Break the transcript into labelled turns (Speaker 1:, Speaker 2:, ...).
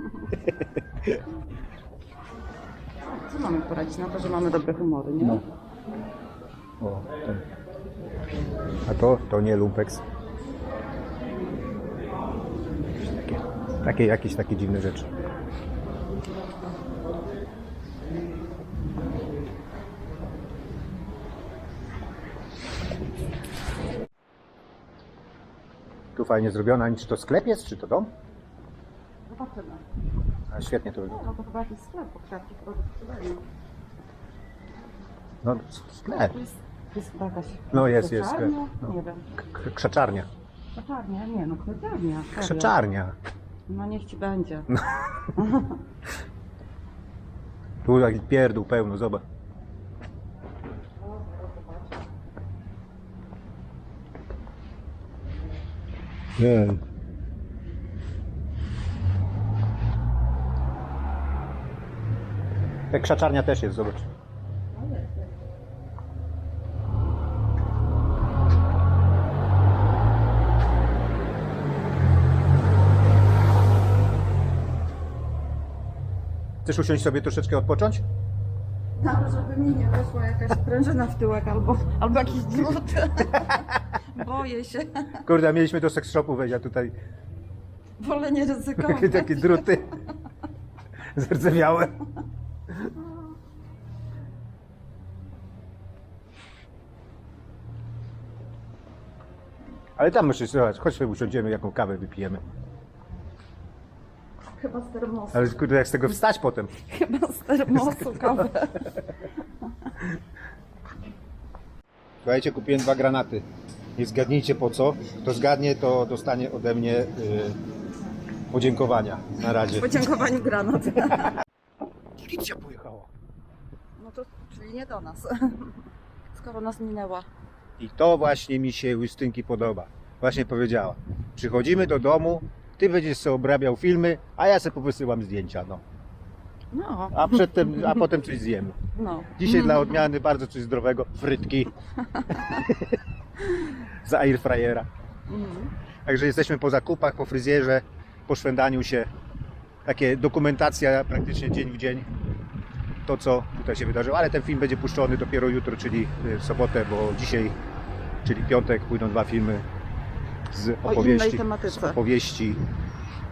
Speaker 1: Mamy poradzić na to, że mamy dobre humory, nie?
Speaker 2: No. O, ten. A to, to nie Lumpex. Takie, takie jakieś takie dziwne rzeczy. Tu fajnie zrobiona. Czy to sklep jest, czy to dom?
Speaker 1: Zobaczymy.
Speaker 2: A świetnie to wygląda.
Speaker 1: No to chyba jakiś sklep, bo kwiatki chyba do sprzedania.
Speaker 2: No, sklep.
Speaker 1: To jest, jest chyba jakaś...
Speaker 2: No, jest, jest sklep. No.
Speaker 1: Nie wiem.
Speaker 2: K- Krzaczarnia.
Speaker 1: Kwiaciarnia? Nie, no kwiaciarnia. serio.
Speaker 2: Krzaczarnia.
Speaker 1: No niech ci będzie.
Speaker 2: Tu taki pierdół pełno, zobacz. Nie. Jak krzaczarnia też jest, zobacz. Chcesz usiąść sobie troszeczkę odpocząć?
Speaker 1: No, żeby mi nie weszła jakaś prężyna w tyłek albo, albo jakiś drut. Boję się.
Speaker 2: Kurde, mieliśmy do seks shopu wejść, a tutaj
Speaker 1: Wolę nie ryzykować.
Speaker 2: takie, takie druty zardzewiałe. Ale tam musisz słuchać, chodź sobie usiądziemy, jaką kawę wypijemy.
Speaker 1: Chyba z termosu.
Speaker 2: Ale kurde, jak z tego wstać potem?
Speaker 1: Chyba z termosu kawę.
Speaker 2: Słuchajcie, kupiłem dwa granaty. Nie zgadnijcie po co. Kto zgadnie, to dostanie ode mnie y, podziękowania na razie.
Speaker 1: Podziękowaniu granat.
Speaker 2: Policja pojechała.
Speaker 1: No to, czyli nie do nas. Skoro nas minęła.
Speaker 2: I to właśnie mi się Justynki podoba. Właśnie powiedziała. Przychodzimy do domu, ty będziesz sobie obrabiał filmy, a ja sobie powysyłam zdjęcia. No.
Speaker 1: No,
Speaker 2: A przedtem, a potem coś zjemy.
Speaker 1: no.
Speaker 2: Dzisiaj dla odmiany bardzo coś zdrowego. Frytki. Z airfryera.
Speaker 1: Mhm.
Speaker 2: Także jesteśmy po zakupach, po fryzjerze, po szwendaniu się. Takie dokumentacja praktycznie dzień w dzień. To, co tutaj się wydarzyło. Ale ten film będzie puszczony dopiero jutro, czyli y, w sobotę, bo dzisiaj, czyli piątek, pójdą dwa filmy z
Speaker 1: O
Speaker 2: opowieści.
Speaker 1: innej tematyce.
Speaker 2: Z opowieści